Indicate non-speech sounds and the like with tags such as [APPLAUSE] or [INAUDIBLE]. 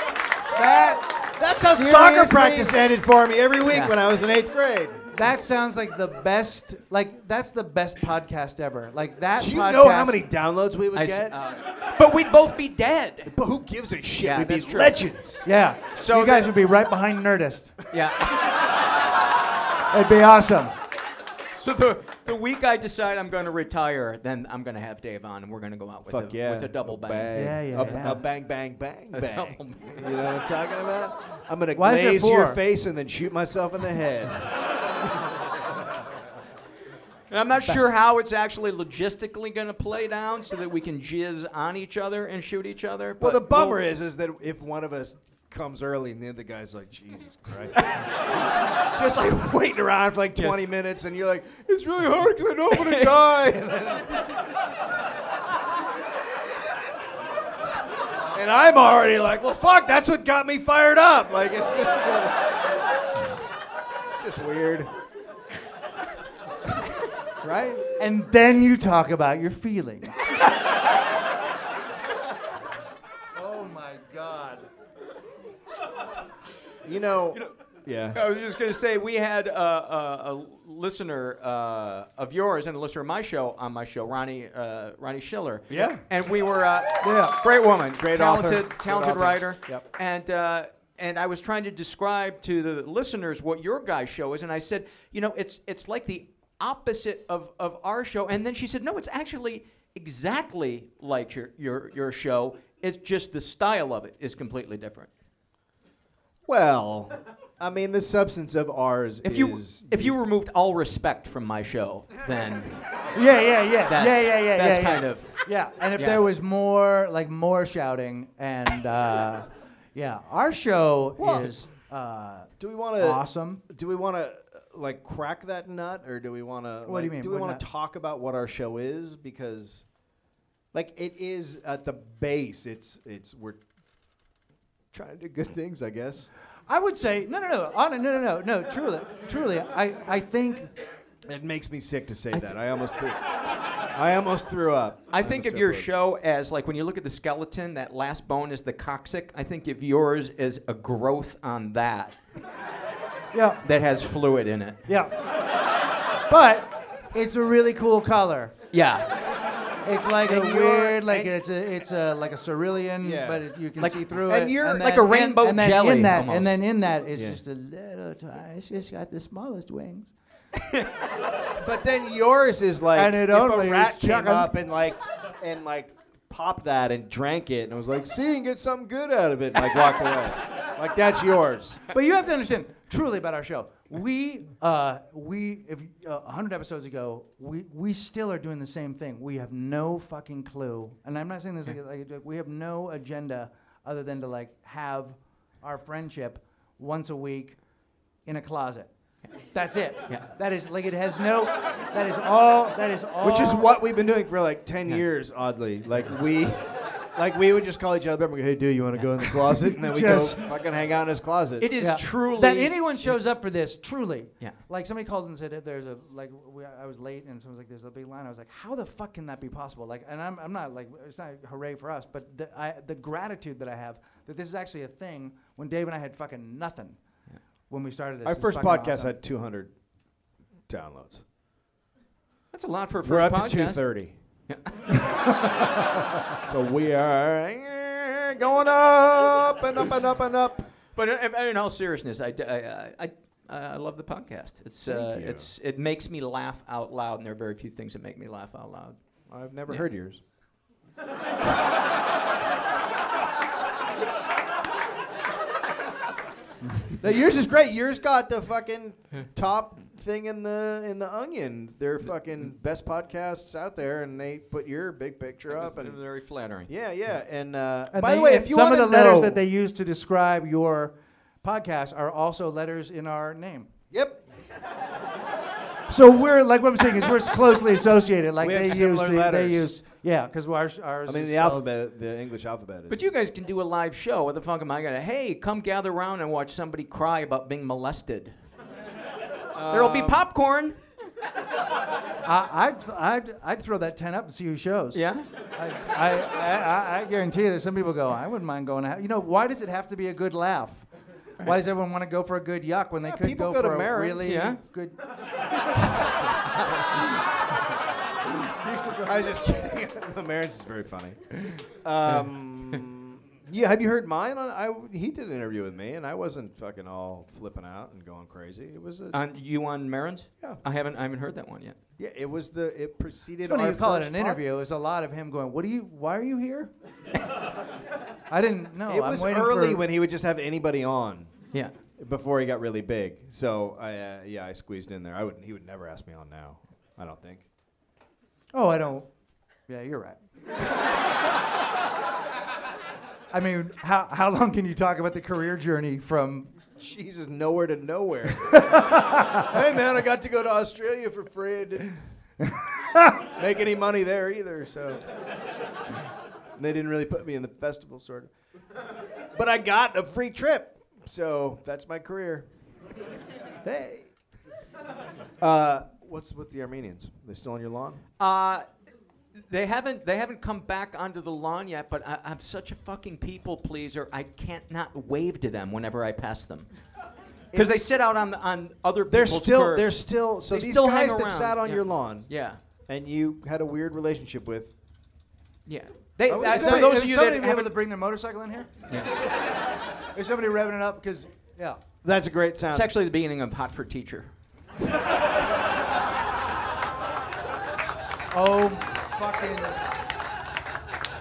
That. that's how soccer Seriously? practice ended for me every week Yeah. when I was in eighth grade. That sounds like the best. Like that's the best podcast ever. Like that. Do you podcast, know how many downloads we would I s- get? uh, but we'd both be dead. but who gives a shit? yeah, We'd be that's true. legends. Yeah. So So you guys the- would be right behind Nerdist. Yeah. [LAUGHS] It'd be awesome. So the, the week I decide I'm going to retire, then I'm going to have Dave on, and we're going to go out with, a, with a double bang. Yeah, yeah, a, yeah. a bang, bang, [LAUGHS] bang, bang. double bang. You know what I'm talking about? I'm gonna Why is there glaze your four? face and then shoot myself in the head. And I'm not sure how it's actually logistically going to play down so that we can jizz on each other and shoot each other. well, but the bummer we'll- is, is that if one of us comes early, and the other guy's like, Jesus [LAUGHS] Christ. Just like waiting around for like 20 minutes, and you're like, it's really hard because I know I'm going [LAUGHS] to die. And, [LAUGHS] then- and I'm already like, well, fuck, that's what got me fired up. Like, it's just, uh, it's- it's just weird. [LAUGHS] right? And then you talk about your feelings. oh my God. You know, yeah. I was just going to say we had a, a, a listener uh, of yours and a listener of my show on my show, Ronnie uh, Ronnie Schiller. Yeah. And we were uh, Yeah. great woman, Great author. talented Good talented author. writer. Yep. And uh, and I was trying to describe to the listeners what your guy's show is, and I said, you know, it's it's like the opposite of of our show. And then she said, no, it's actually exactly like your your your show. It's just the style of it is completely different. Well, I mean, the substance of ours If is. you if you removed all respect from my show, then [LAUGHS] Yeah, yeah, yeah. That's- yeah, yeah, yeah. that's yeah, yeah. kind of- Yeah, and if yeah. there was more, like more shouting, and uh, yeah, our show Well, is uh, do we want to awesome. Do we want to like crack that nut, or do we want to? What do you mean? Do we What want nut? to talk about what our show is because, like, it is at the base. It's it's we're trying to do good things, I guess. I would say no, no, no, on, no, no, no, no. Truly, truly, I, I think It makes me sick to say that. I almost threw, I almost threw up. I think almost of your threw up. show as like when you look at the skeleton, that last bone is the coccyx. I think of yours as a growth on that yeah, that has fluid in it. yeah. But it's a really cool color. Yeah, It's like a And you're- weird, like and- it's a, it's a like a cerulean, Yeah. but it, you can Like- see through and it. you're- Like a rainbow and then jelly In that, almost. and then in that, it's Yeah. just a little tiny. She's got the smallest wings. But then yours is like And it if only a is rat came chicken. up and like and like popped that and drank it and was like, see, you can get something good out of it, and like walked away. Like that's yours. But you have to understand truly about our show. We uh, we if uh, 100 episodes ago, we we still are doing the same thing. We have no fucking clue. And I'm not saying this like, like we have no agenda other than to like have our friendship once a week in a closet. That's it. Yeah. That is like it has no that is all that is all Which is what we've been doing for like ten years, oddly. Like we, like we would just call each other up and go, "Hey, dude, you want to go in the closet?" And then we Just- go fucking hang out in his closet. it is truly. that anyone shows up for this truly Yeah. like somebody called and said eh, there's a like we, i was late and someone's like there's a big line i was like how the fuck can that be possible like and i'm, I'm not like it's not hooray for us but the, I, the gratitude that i have that this is actually a thing when dave and i had fucking nothing when we started this Our is first fucking podcast awesome. had two hundred downloads. That's a lot for a 1st We're up podcast. to two thirty. [LAUGHS] so we are eh, going up and up and up and up. But in, in- in all seriousness, I, d- I- I- I- I love the podcast. It's uh, you. it's it makes me laugh out loud, and there are very few things that make me laugh out loud. I've never Yeah. heard yours. now, yours is great. Yours got the fucking top thing in the in the onion. They're fucking best podcasts out there, and they put your big picture up. It's And very flattering. yeah, yeah. And, uh, And by they- the way, and if you some want of to the letters know, that they use to describe your podcast are also letters in our name yep, So we're like what I'm saying is we're closely associated. Like We have they use similar the, letters. they use yeah because ours ours. I mean is the spelled- alphabet, the English alphabet. Is But you guys can do a live show. What the fuck am I gonna? Hey, come gather around and watch somebody cry about being molested. There'll be popcorn. I, I'd, I'd I'd throw that ten up and see who shows. Yeah. I, I, I, I- I guarantee you that some people go I wouldn't mind going out. You know why does it have to be a good laugh? Why does everyone want to go for a good yuck when they Yeah, could people go, go to for a Marin's. really Yeah. good? I was just kidding. [LAUGHS] the marriage is very funny. [LAUGHS] Um, yeah, have you heard mine? On, I he did an interview with me, and I wasn't fucking all flipping out and going crazy. It was a, On you on Marin's? Yeah. I haven't I haven't heard that one yet. yeah, it was the it preceded. It's funny our you call it first an pod- interview. It's a lot of him going. What do you? Why are you here? [LAUGHS] I didn't know. It I'm was waiting early for, when he would just have anybody on Yeah. before he got really big. So I uh, yeah, I squeezed in there. I would he would never ask me on now. I don't think. Oh, I don't. Yeah, you're right. [LAUGHS] I mean, how, how long can you talk about the career journey from Jesus, nowhere to nowhere. hey man, I got to go to Australia for free. I didn't make any money there either, so they didn't really put me in the festival, sort of. But I got a free trip, so that's my career. Hey, uh, what's with the Armenians? they still on your lawn? Uh, they haven't they haven't come back onto the lawn yet, but I, I'm such a fucking people pleaser. I can't not wave to them whenever I pass [LAUGHS] them, because they sit out on the, on other. They're people's still, curbs. they're still. So They these still hang guys that around, sat on yeah. your lawn yeah, and you had a weird relationship with. yeah. They, Oh, uh, is for somebody- those is of you somebody that been able haven't, to bring their motorcycle in here? yeah. Is somebody revving it up? Because yeah, That's a great sound. it's Uh, actually the beginning of Hot for Teacher. oh, fucking.